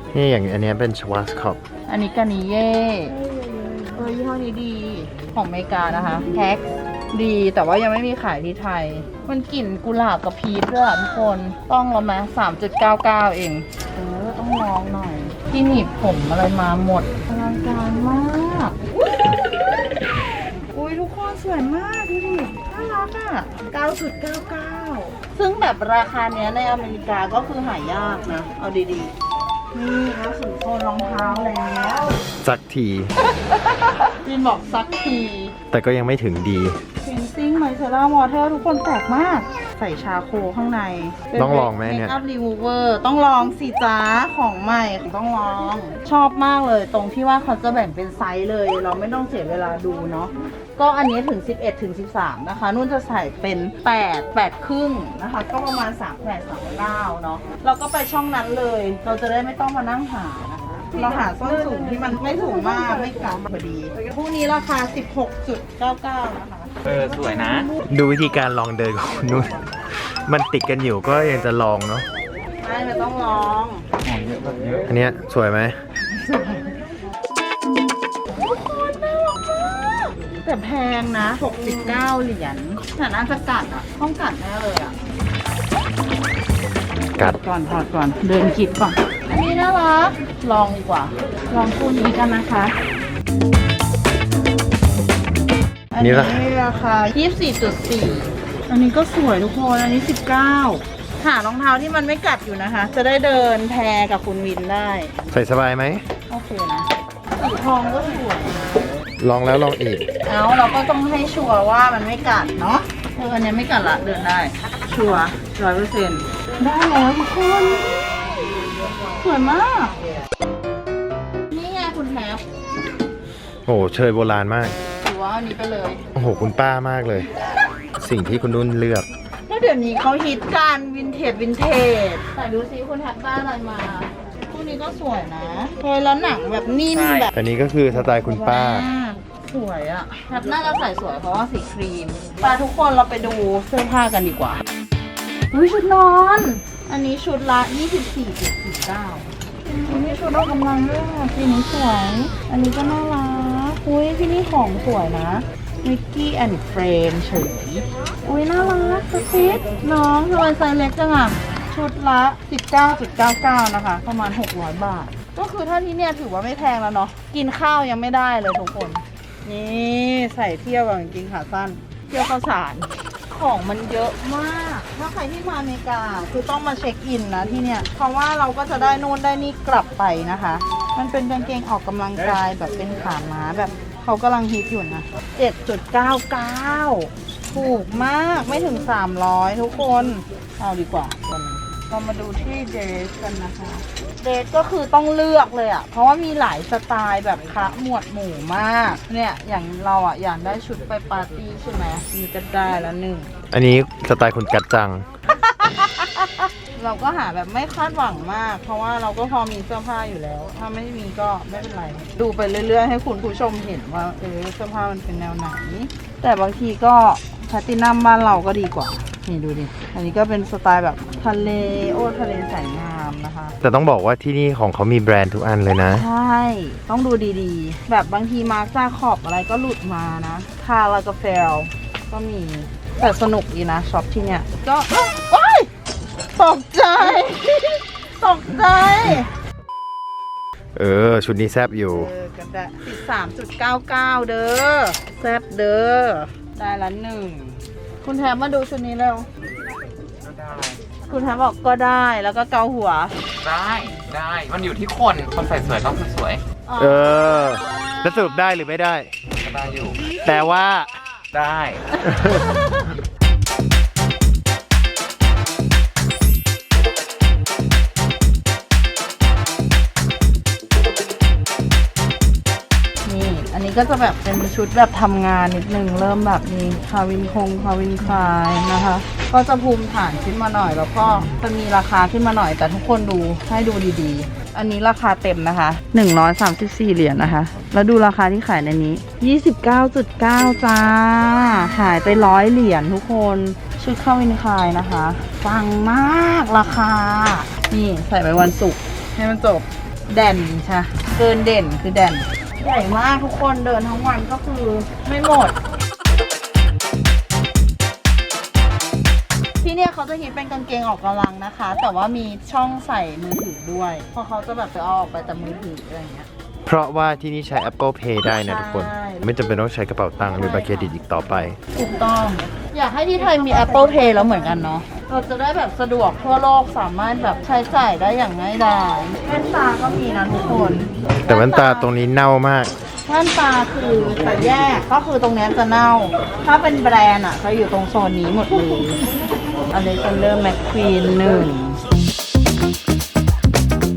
นี่อย่างอันเนี้ยเป็นชวาสคอปอันนี้กานิเย่เออยี่ห้อนี้ดีของอเมริกานะคะแพ็คดีแต่ว่ายังไม่มีขายที่ไทย มันกลิ่นกุหลาบกับพีชด้วยอะทุกคน ต้องแล้วไหมสามจุดเก้าเก้าเอง เออต้องลองหน่อยที่หนีบผมอะไรมาหมดอลังการมากอุ้ยทุกคน สวยมากดูดิน่ารักอะ9.99 ซึ่งแบบราคาเนี้ยในอเมริกาก็คือหายากนะ เอาดีๆ นี่แล้วสุดโซนรองเท้าแล้วสักที จินบอกซักทีแต่ก็ยังไม่ถึงดี ฟินซิ่งไมเซล่าวอเทอร์ทุกคนแปลกมาก ใส่ชาโคข้างในต้องลองไหมเนี่ย เมคอัพรีมูเวอร์ต้องลองสิจ้าของใหม่ต้องลอง ชอบมากเลย ตรงที่ว่าเขาจะแบ่งเป็นไซส์เลย เราไม่ต้องเสียเวลาดูเนาะ ก็อันนี้ถึง 11 ถึง 13 นะคะ นุ่นจะใส่เป็น 8 8 ครึ่งนะคะ ก็ประมาณ3 8 3 9เนาะเราก็ไปช่องนั้นเลย เราจะได้ไม่ต้องมานั่งหานะคะ เราหาส้นสูงที่มันไม่สูงมากไม่กลับพอดีพวกนี้ราคา 16.99 นะคะ เออ สวยนะ ดูวิธีการลองเดินของคุณนุ่น มันติดกันอยู่ก็ยังจะลองเนาะไม่มันต้องลองของเยอะอันเนี้ยสวยไหม แต่แพงนะ 69 เหรียญแต่น่าจะกัดอะ ต้องกัดแน่เลยอะ กัด ก่อนถอดก่อน เดินคิดก่อน อันนี้น่ารัก ลองดีกว่า ลองคู่นี้กันนะคะอันนี่นี้ละราคา 24.4 อันนี้ก็สวยทุกคน อันนี้ 19 หารองเท้าที่มันไม่กัดอยู่นะคะ จะได้เดินแพรกับคุณวินได้ ใส่สบายไหม โอเคนะสีทองก็สวยนะ ลองแล้วลองอีก เอาเราก็ต้องให้ชัวร์ว่ามันไม่กัดเนาะเอออันเนี้ยไม่กัดละเดินได้ ชัวร์ร้อยเปอร์เซ็นต์ได้แล้วทุกคนสวยมาก นี่ไงคุณแทบโอ้โหเชยโบราณมาก ถือว่าเอานี้ไปเลย โอ้โห คุณป้ามากเลย สิ่งที่คุณนุ่นเลือก แล้วเดี๋ยวนี้เขาฮิตการวินเทจวินเทจแต่ดูซิคุณแทบได้อะไรมาพวกนี้ก็สวยนะเฮ้ยแล้วหนังแบบนิ่มใช่แบบแต่นี้ก็คือสไตล์คุณป้า สวยอะแบบน่าจะใส่สวยเพราะว่าสีครีมไปทุกคนเราไปดูเสื้อผ้ากันดีกว่าอุ้ยชุดนอน อันนี้ชุดละ 24.49อันนี้ชุดออกกำลังด้วยค่ะสีนี้สวย อันนี้ก็น่ารักอุ้ยที่นี่ของสวยนะมิกกี้แอนด์เฟรนเฉยอุ้ยน่ารักสติดน้องทำไมไซส์เล็กจังอะชุดละ 19.99 นะคะ ประมาณ 600 บาท ก็คือถ้าที่เนี่ยถือว่าไม่แพงแล้วเนาะ กินข้าวยังไม่ได้เลยทุกคน นี่ใส่เที่ยวกับกางเกงขาสั้น เที่ยวข้าวสาร ของมันเยอะมาก ถ้าใครที่มาอเมริกาคือต้องมาเช็คอินนะที่เนี่ย เพราะว่าเราก็จะได้นู่นได้นี่กลับไปนะคะ มันเป็นกางเกงออกกำลังกายแบบเป็นขาม้าแบบเขากำลังฮิตอยู่นะ 7.99 ถูกมากไม่ถึง 300 ทุกคน เอาดีกว่าตัวนี้เรามาดูที่เดรสกันนะคะ เดรสก็คือต้องเลือกเลยอะ่ะ เพราะว่ามีหลายสไตล์แบบคะหมวดหมู่มาก เนี่ยอย่างเราอะ่ะอยากได้ชุดไปปาร์ตี้ใช่ไหมมีก็ได้แล้วหนึ่ง อันนี้สไตล์คุณกัดจัง เราก็หาแบบไม่คาดหวังมาก เพราะว่าเราก็พอมีเสื้อผ้าอยู่แล้ว ถ้าไม่มีก็ไม่เป็นไร ดูไปเรื่อยๆ ให้คุณผู้ชมเห็นว่าเออเสื้อผ้ามันเป็นแนวไหน แต่บางทีก็แพลตตินัมบ้านเราก็ดีกว่า นี่ดูดิ อันนี้ก็เป็นสไตล์แบบ ทะเลโอ้ทะเลแสงงามนะคะ แต่ต้องบอกว่าที่นี่ของเขามีแบรนด์ทุกอันเลยนะ ใช่ ต้องดูดีๆ แบบบางทีมาร์คจาขอบอะไรก็หลุดมานะคารากาเฟลก็มี แต่สนุกดีนะช็อปที่เนี่ย ก็โอ้ยตกใจ ตกใจ เออ ชุดนี้แซบอยู่ เออกันได้สิบสามจุดเก้าเก้าเด้อ แซบเด้อ ได้ละหนึ่ง คุณแทมมาดูชุดนี้เร็วได้ คุณแทมบอกก็ได้แล้วก็เกาหัวได้ได้มันอยู่ที่คนคนใส่สวยต้องสวยเออ แล้วสรุปได้หรือไม่ได้ ก็ได้อยู่แต่ว่า ได้ นี่ อันนี้ก็จะแบบเป็นชุดแบบทำงานนิดนึง เริ่มแบบมีคาวินคงคาวินคลายนะคะ ก็จะภูมิฐานขึ้นมาหน่อย แล้วก็จะมีราคาขึ้นมาหน่อย แต่ทุกคนดูให้ดูดีๆ อันนี้ราคาเต็มนะคะ 134 เหรียญนะคะ แล้วดูราคาที่ขายในนี้ 29.9 จ้า หายไปร้อยเหรียญทุกคนชุดคาวินคลายนะคะฟังมากราคา นี่ใส่ไปวันศุกร์ให้มันจบเด่นใช่เกินเด่นคือเด่นใหญ่มากทุกคนเดินทั้งวันก็คือไม่หมด เนี่ยเขาจะฮิตเป็นกางเกงออกกำลังนะคะ แต่ว่ามีช่องใส่มือถือด้วย เพราะเขาจะแบบไปเอาออกไปแต่มือถืออะไรอย่างเงี้ย เพราะว่าที่นี่ใช้ Apple Pay ได้นะทุกคน ใช่ ไม่จำเป็นต้องใช้กระเป๋าตังค์หรือบัตรเครดิตอีกต่อไป ถูกต้อง อยากให้ที่ไทยมี Apple Pay แล้วเหมือนกันเนาะ เราจะได้แบบสะดวกทั่วโลกสามารถแบบใช้จ่ายได้อย่างง่ายดายแว่นตาก็มีนะทุกคนแต่แว่นตาตรงนี้เน่ามาก แว่นตาคือแต่แยกก็คือตรงเนี้ยจะเน่า ถ้าเป็นแบรนด์อะจะอยู่ตรงโซนนี้หมดเลย อเล็กซานเดอร์แมคควีนหนึ่ง